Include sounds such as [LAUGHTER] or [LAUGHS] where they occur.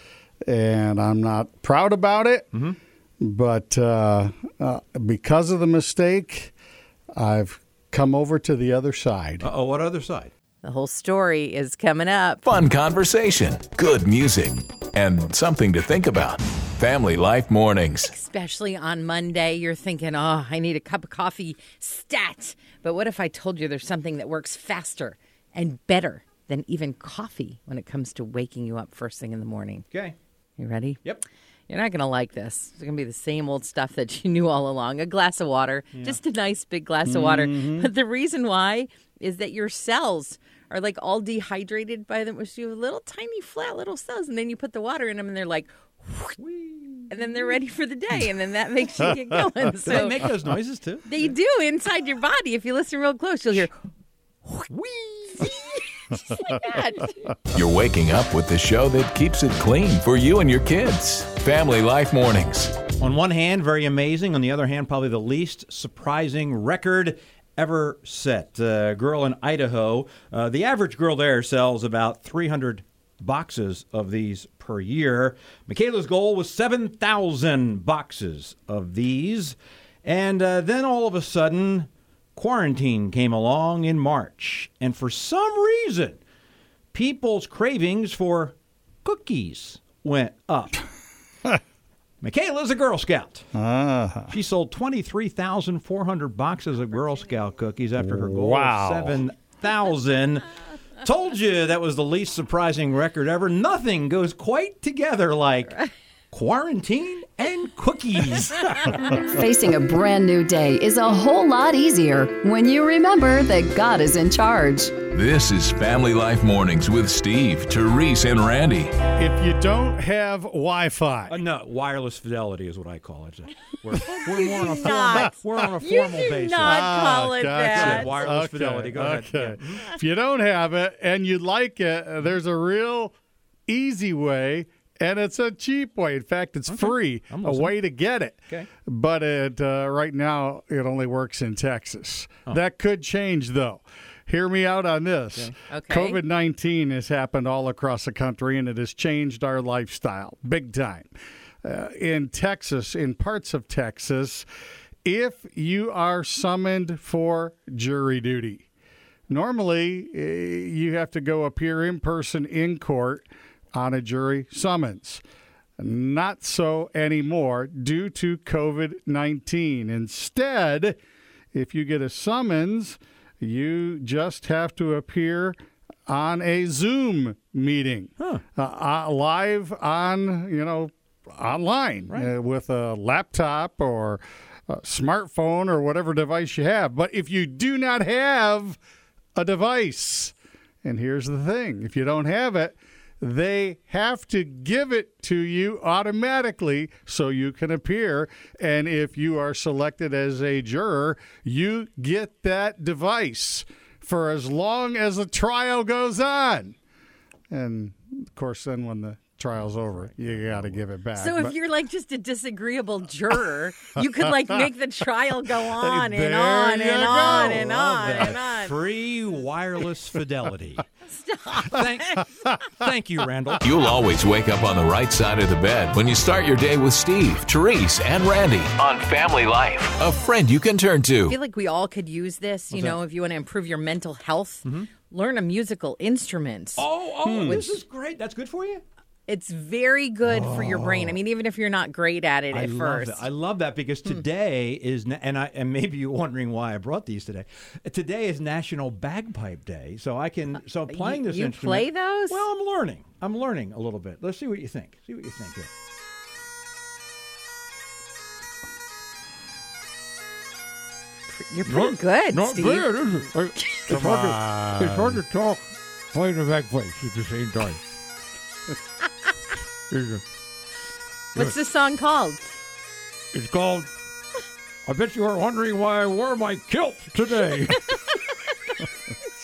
Mm-hmm. And I'm not proud about it. But uh, uh, because of the mistake, I've come over to the other side. Uh oh, what other side? The whole story is coming up. Fun conversation, good music, and something to think about. Family Life Mornings. Especially on Monday, you're thinking, oh, I need a cup of coffee stat. But what if I told you there's something that works faster and better than even coffee when it comes to waking you up first thing in the morning? Okay. You ready? Yep. You're not going to like this. It's going to be the same old stuff that you knew all along. A glass of water, just a nice big glass of water. Mm-hmm. But the reason why is that your cells are like all dehydrated by them. So you have little tiny flat little cells, and then you put the water in them, and they're like, and then they're ready for the day, and then that makes you [LAUGHS] get going. Do they So make those noises too? they do inside your body. If you listen real close, you'll hear Whee! [LAUGHS] just like [LAUGHS] that. You're waking up with the show that keeps it clean for you and your kids. Family Life Mornings. On one hand, very amazing. On the other hand, probably the least surprising record ever set. Uh, girl in Idaho, uh, the average girl there sells about 300 boxes of these per year. Michaela's goal was 7,000 boxes of these. And uh, then all of a sudden, quarantine came along in March. And for some reason, people's cravings for cookies went up. Michaela's a Girl Scout. Uh-huh. She sold 23,400 boxes of Girl Scout cookies after her goal Wow. of 7,000. Told you that was the least surprising record ever. Nothing goes quite together like quarantine and [LAUGHS] cookies. Facing a brand new day is a whole lot easier when you remember that God is in charge. This is Family Life Mornings with Steve, Therese, and Randy. If you don't have Wi Fi, Uh, no, wireless fidelity is what I call it. We're, we're more on a formal, not. we're on a formal You Ah, do basis. not call it That's it. that. Wireless fidelity. Go ahead. Mm-hmm. okay. If you don't have it and you like it, uh, there's a real easy way and it's a cheap way. In fact, it's free, a way to get it. Okay. But it uh, right now it only works in Texas. That could change though. Hear me out on this. Okay. COVID 19 has happened all across the country and it has changed our lifestyle big time Uh, in Texas, in parts of Texas, if you are summoned for jury duty. Normally, eh, you have to go appear in person in court on a jury summons. Not so anymore due to COVID 19. Instead, if you get a summons, you just have to appear on a Zoom meeting, uh, uh, live on you know online uh, with a laptop or a smartphone or whatever device you have. But if you do not have a device, and here's the thing: if you don't have it. They have to give it to you automatically so you can appear. And if you are selected as a juror, you get that device for as long as the trial goes on. And of course, then when the trial's over, you got to give it back. So if But you're like just a disagreeable juror, you could [LAUGHS] like make the trial go on There and on you and on go. and Love on that. and on. Free wireless [LAUGHS] fidelity. Thank, thank you, Randall. You'll always wake up on the right side of the bed when you start your day with Steve, Therese, and Randy on Family Life. A friend you can turn I feel to. like we all could use this, you know, if you want to improve your mental health, learn a musical instrument. Mm-hmm. Oh, oh, this is great. That's good for you. It's very good for your brain. I mean, even if you're not great at it Oh. I at love first. Hmm. that. I love that because today is na- and I and maybe you're wondering why I brought these today. Today is National Bagpipe Day, so I can so I'm playing this Uh, you instrument. play those? Well, I'm learning. I'm learning a little bit. Let's see what you think. See what you think here. you're pretty good, Steve. [LAUGHS] Come on. It's hard to talk, play the bagpipes at the same time. [LAUGHS] it's, What's this song [LAUGHS] called? [LAUGHS] it's called. I bet you are wondering why I wore my kilt today.